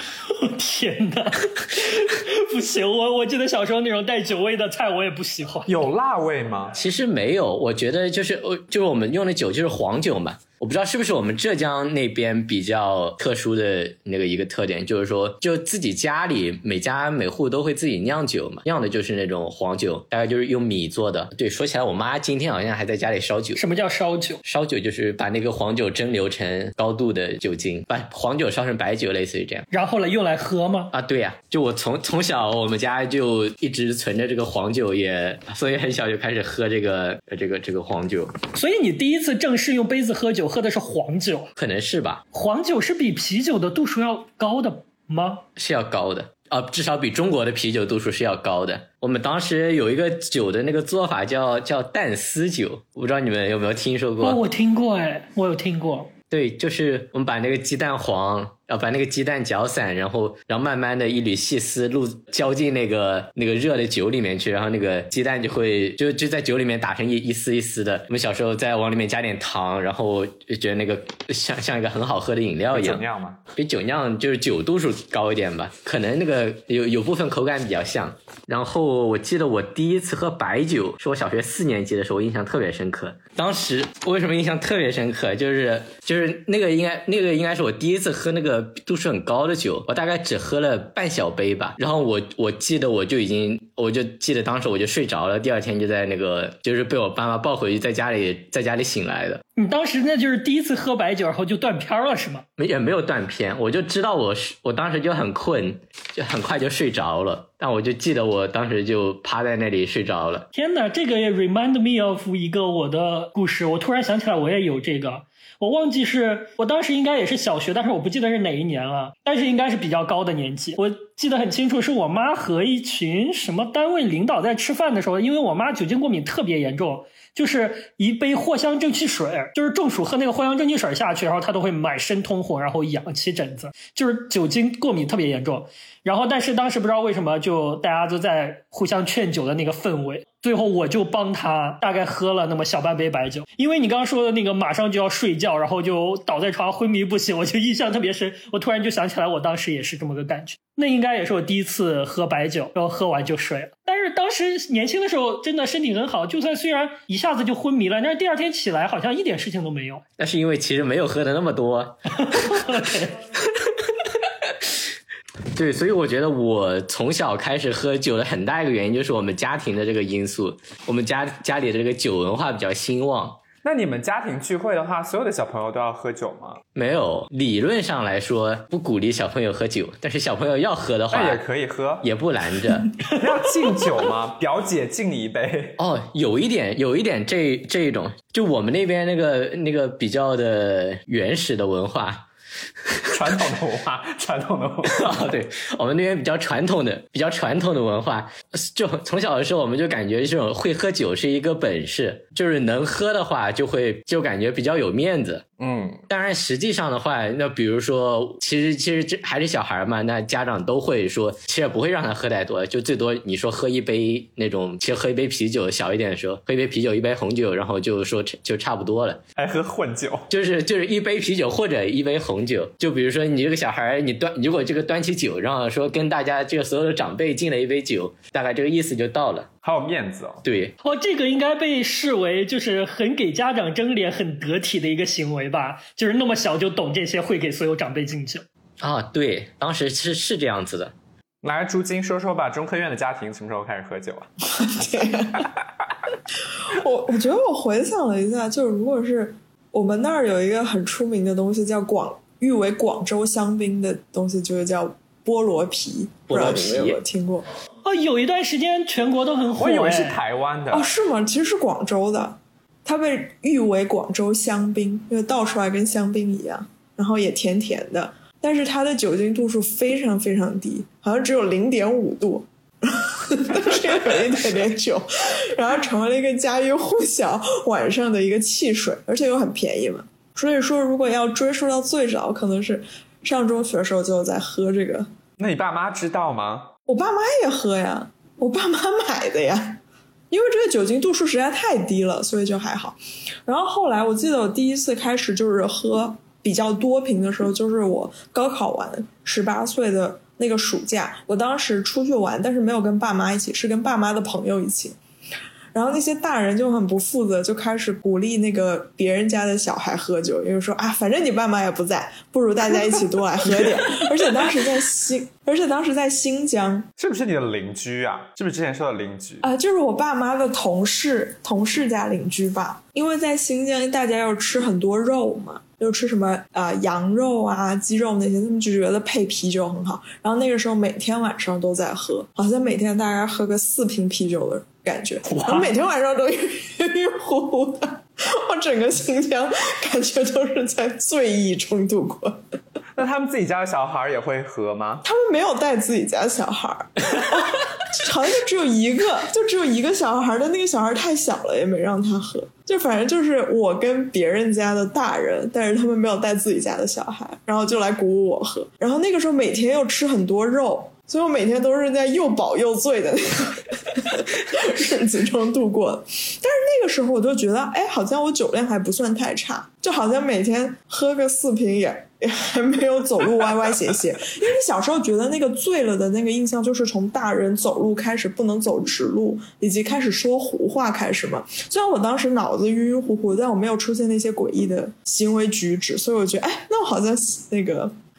天哪，不行，我我记得小时候那种带酒味的菜我也不喜欢。有辣味吗？其实没有，我觉得就是呃，就是我们用的酒就是黄酒嘛。我不知道是不是我们浙江那边比较特殊的那个一个特点，就是说，就自己家里每家每户都会自己酿酒嘛，酿的就是那种黄酒，大概就是用米做的。对，说起来，我妈今天好像还在家里烧酒。什么叫烧酒？烧酒就是把那个黄酒蒸馏成高度的酒精，把黄酒烧成白酒，类似于这样。然后呢用来喝吗？啊，对呀、就我从从小我们家就一直存着这个黄酒也，所以很小就开始喝这个呃这个这个黄酒，所以你第一次正式用杯子喝酒，喝的是黄酒。可能是吧，黄酒是比啤酒的度数要高的吗？是要高的。啊，至少比中国的啤酒度数是要高的。我们当时有一个酒的那个做法叫叫蛋丝酒，我不知道你们有没有听说过？哦，我听过，哎，我有听过。对，就是我们把那个鸡蛋黄要把那个鸡蛋搅散，然后然后慢慢的一缕细丝入浇进那个那个热的酒里面去，然后那个鸡蛋就会就就在酒里面打成一一丝一丝的。我们小时候再往里面加点糖，然后就觉得那个像像一个很好喝的饮料一样。酒酿吗？比酒酿就是酒度数高一点吧，可能那个有有部分口感比较像。然后我记得我第一次喝白酒是我小学四年级的时候，我印象特别深刻。当时为什么印象特别深刻？就是就是那个应该那个应该是我第一次喝那个度数很高的酒，我大概只喝了半小杯吧。然后我我记得我就已经我就记得当时我就睡着了，第二天就在那个就是被我爸妈抱回去，在家里在家里醒来的。你当时那就是第一次喝白酒，然后就断片了是吗？没也没有断片，我就知道我是我当时就很困，就很快就睡着了。但我就记得我当时就趴在那里睡着了。天哪，这个也 remind me of 一个我的故事。我突然想起来，我也有这个。我忘记是我当时应该也是小学，但是我不记得是哪一年了。但是应该是比较高的年纪。我记得很清楚，是我妈和一群什么单位领导在吃饭的时候，因为我妈酒精过敏特别严重。就是一杯藿香正气水，就是中暑喝那个藿香正气水下去，然后她都会满身通红，然后痒起疹子，就是酒精过敏特别严重。然后，但是当时不知道为什么，就大家都在互相劝酒的那个氛围，最后我就帮他大概喝了那么小半杯白酒。因为你刚刚说的那个马上就要睡觉，然后就倒在床上昏迷不醒，我就印象特别深。我突然就想起来，我当时也是这么个感觉。那应该也是我第一次喝白酒，然后喝完就睡了。但是当时年轻的时候真的身体很好，就算虽然一下子就昏迷了，但是第二天起来好像一点事情都没有。那是因为其实没有喝的那么多。对，所以我觉得我从小开始喝酒的很大一个原因就是我们家庭的这个因素，我们家家里的这个酒文化比较兴旺。那你们家庭聚会的话，所有的小朋友都要喝酒吗？没有，理论上来说不鼓励小朋友喝酒，但是小朋友要喝的话那也可以喝，也不拦着。要敬酒吗？表姐敬你一杯。哦，有一点，有一点这这一种，就我们那边那个那个比较的原始的文化。传统的文化，传统的文化，对我们那边比较传统的、比较传统的文化，就从小的时候我们就感觉这种会喝酒是一个本事，就是能喝的话就会就感觉比较有面子。嗯，当然，实际上的话，那比如说，其实其实这还是小孩嘛，那家长都会说，其实不会让他喝太多，就最多你说喝一杯那种，其实喝一杯啤酒小一点的时候，喝一杯啤酒，一杯红酒，然后就说就差不多了。还喝混酒，就是就是一杯啤酒或者一杯红酒，就比如说你这个小孩，你端如果这个端起酒，然后说跟大家这个所有的长辈敬了一杯酒，大概这个意思就到了。好有面子哦，对哦，这个应该被视为就是很给家长争脸、很得体的一个行为吧？就是那么小就懂这些，会给所有长辈敬酒啊？对，当时是是这样子的。来，朱金说说吧，中科院的家庭什么时候开始喝酒啊？我我觉得我回想了一下，就是如果是我们那儿有一个很出名的东西，叫广誉为广州香槟的东西，就是叫菠萝啤，菠萝啤有没有听过？哦，有一段时间全国都很火，我以为是台湾的。哦，是吗？其实是广州的，它被誉为广州香槟，因为倒出来跟香槟一样，然后也甜甜的，但是它的酒精度数非常非常低，好像只有零点五度，但 是有一点点酒，然后成为了一个家喻户晓晚上的一个汽水，而且又很便宜嘛。所以说，如果要追溯到最早，可能是上中学的时候就在喝这个。那你爸妈知道吗？我爸妈也喝呀，我爸妈买的呀，因为这个酒精度数实在太低了，所以就还好。然后后来我记得我第一次开始就是喝比较多瓶的时候，就是我高考完十八岁的那个暑假，我当时出去玩，但是没有跟爸妈一起，是跟爸妈的朋友一起。然后那些大人就很不负责，就开始鼓励那个别人家的小孩喝酒，因为说啊，反正你爸妈也不在，不如大家一起多来喝点。而且当时在新，而且当时在新疆，是不是你的邻居啊？是不是之前说的邻居啊？就是我爸妈的同事，同事家邻居吧。因为在新疆，大家要吃很多肉嘛，就吃什么啊羊肉啊、鸡肉那些，他们就觉得配啤酒很好。然后那个时候每天晚上都在喝，好像每天大概喝个四瓶啤酒的。感觉，然后每天晚上都晕晕乎乎的，我整个新疆感觉都是在醉意中度过。那他们自己家的小孩也会喝吗？他们没有带自己家小孩，好像就只有一个，就只有一个小孩，但那个小孩太小了，也没让他喝。就反正就是我跟别人家的大人，但是他们没有带自己家的小孩，然后就来鼓舞我喝。然后那个时候每天又吃很多肉，所以我每天都是在又饱又醉的那个 日子中度过。个时候我就觉得，哎，好像我酒量还不算太差，就好像每天喝个四瓶也也。还没有走路歪歪斜斜，因为你小时候觉得那个醉了的那个印象，就是从大人走路开始不能走直路，以及开始说胡话开始嘛。虽然我当时脑子晕晕乎乎，但我没有出现那些诡异的行为举止，所以我觉得，哎，那我好像那个